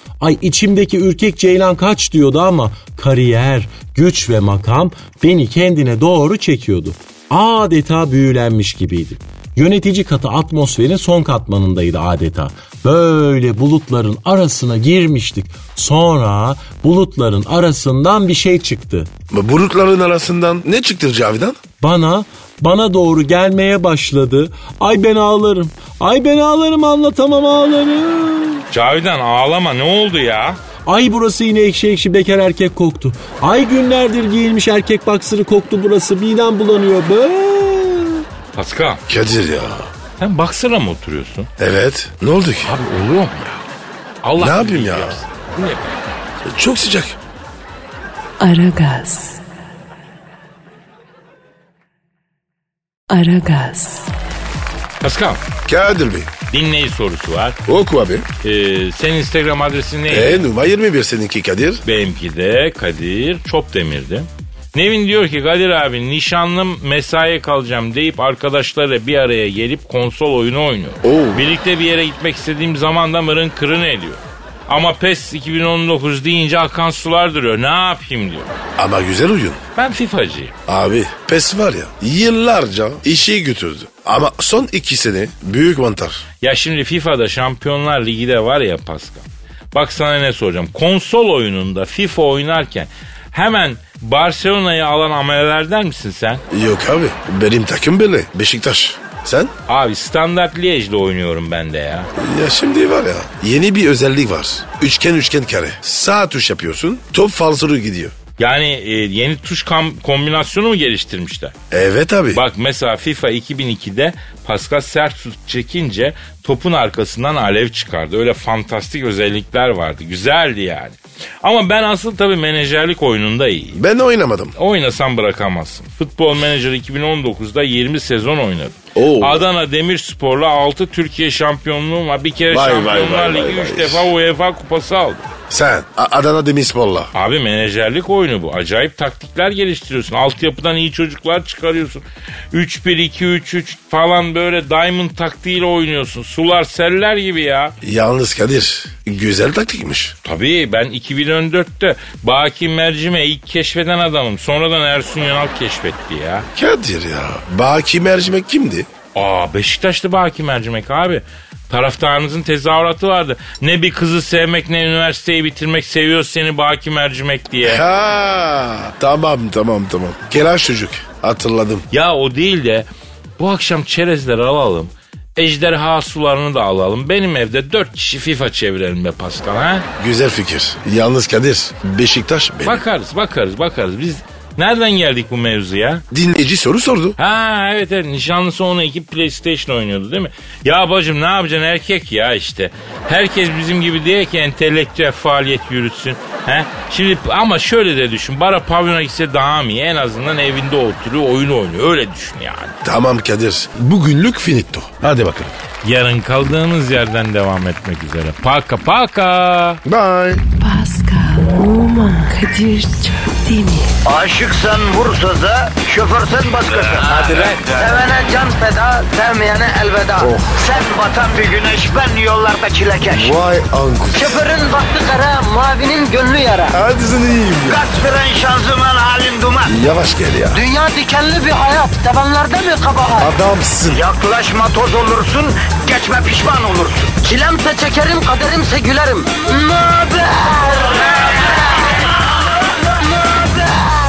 Ay içimdeki ürkek ceylan kaç diyordu ama kariyer, güç ve makam beni kendine doğru çekiyordu. Adeta büyülenmiş gibiydim. Yönetici katı atmosferin son katmanındaydı adeta. Böyle bulutların arasına girmiştik. Sonra bulutların arasından bir şey çıktı. Bu Bulutların arasından ne çıktı Cavidan? Bana, bana doğru gelmeye başladı. Ay ben ağlarım. Ay ben ağlarım anlatamam ağlarım. Cavidan ağlama ne oldu ya? Ay burası yine ekşi ekşi bekar erkek koktu. Ay günlerdir giyilmiş erkek baksırı koktu burası. Midem bulanıyor. Bı. Pascal Kadir ya. sen baksana mı oturuyorsun? Evet. Ne oldu ki? Abi oluyor mu ya? Allah Ne yapayım bilir ya? Bu ne be? Çok sıcak. Aragaz. Aragaz. Pascal Kadir Bey. dinleyici sorusu var. Oku abi. Ee, senin Instagram adresin ne? E numara 21 seninki Kadir. Benimki de Kadir Çopdemir'di. Nevin diyor ki Kadir abi nişanlım mesaiye kalacağım deyip arkadaşlarla bir araya gelip konsol oyunu oynuyor. Oo. Birlikte bir yere gitmek istediğim zaman da mırın kırın ediyor. Ama PES 2019 deyince akan sular duruyor. Ne yapayım diyor. Ama güzel oyun. Ben FIFA'cıyım. Abi PES var ya yıllarca işi götürdü. Ama son iki sene büyük mantar. Ya şimdi FIFA'da Şampiyonlar Ligi de var ya Pascal. Bak sana ne soracağım. Konsol oyununda FIFA oynarken hemen Barcelona'yı alan ameleler der misin sen? Yok abi benim takım böyle Beşiktaş. Sen? Abi standart Liège'de oynuyorum ben de ya. Ya şimdi var ya yeni bir özellik var. Üçgen üçgen kare. Sağ tuş yapıyorsun top falsuru gidiyor. Yani e, yeni tuş kam- kombinasyonu mu geliştirmişler? Evet abi. Bak mesela FIFA 2002'de Pascal sert tut çekince topun arkasından alev çıkardı. Öyle fantastik özellikler vardı. Güzeldi yani. Ama ben asıl tabii menajerlik oyununda iyiyim. Ben oynamadım. Oynasam bırakamazsın. Futbol Manager 2019'da 20 sezon oynadım. Oo. Adana Demirspor'la 6 Türkiye şampiyonluğum var. Bir kere Vay, vay, Şampiyonlar vay, vay, Ligi vay. 3 defa UEFA kupası aldım. Sen A- Adana Demirspor'la. Abi menajerlik oyunu bu. Acayip taktikler geliştiriyorsun. Altyapıdan iyi çocuklar çıkarıyorsun. 3-1-2-3-3 falan böyle diamond taktiğiyle oynuyorsun. Sular seller gibi ya. Yalnız Kadir güzel taktikmiş. Tabii ben 2014'te Baki Mercime ilk keşfeden adamım. Sonradan Ersun Yanal keşfetti ya. Kadir ya. Baki mercimek kimdi? Aa Beşiktaşlı Baki Mercimek abi. Taraftarınızın tezahüratı vardı. Ne bir kızı sevmek ne üniversiteyi bitirmek seviyor seni Baki Mercimek diye. Ha tamam tamam tamam. Kelaş çocuk hatırladım. Ya o değil de bu akşam çerezleri alalım. Ejderha sularını da alalım. Benim evde dört kişi FIFA çevirelim be Pascal ha. Güzel fikir. Yalnız Kadir Beşiktaş benim. Bakarız bakarız bakarız. Biz nereden geldik bu mevzuya? Dinleyici soru sordu. Ha evet evet nişanlısı onu ekip PlayStation oynuyordu değil mi? Ya bacım ne yapacaksın erkek ya işte. Herkes bizim gibi diye ki entelektüel faaliyet yürütsün. He? Şimdi ama şöyle de düşün. Bara pavyona gitse daha mı iyi? En azından evinde oturuyor oyun oynuyor. Öyle düşün yani. Tamam Kadir. Bugünlük finito. Hadi bakalım. Yarın kaldığımız yerden devam etmek üzere. Paka paka. Bye. Pascal, Oman, Kadir çok değil mi? Aşıksan vursa da, şoförsen başkasın. Hadi lan. Oh. Sevene can feda, sevmeyene elveda. Sen batan bir güneş, ben yollarda çilekeş. Vay anku. Şoförün baktı kara, mavinin gönlü yara. Hadi sen iyiyim ya. Kasperen şanzıman halin duman. Yavaş gel ya. Dünya dikenli bir hayat, sevenlerde mi kabahar? Adamsın. Yaklaşma toz olursun, geçme pişman olursun. Çilemse çekerim, kaderimse gülerim. Möber!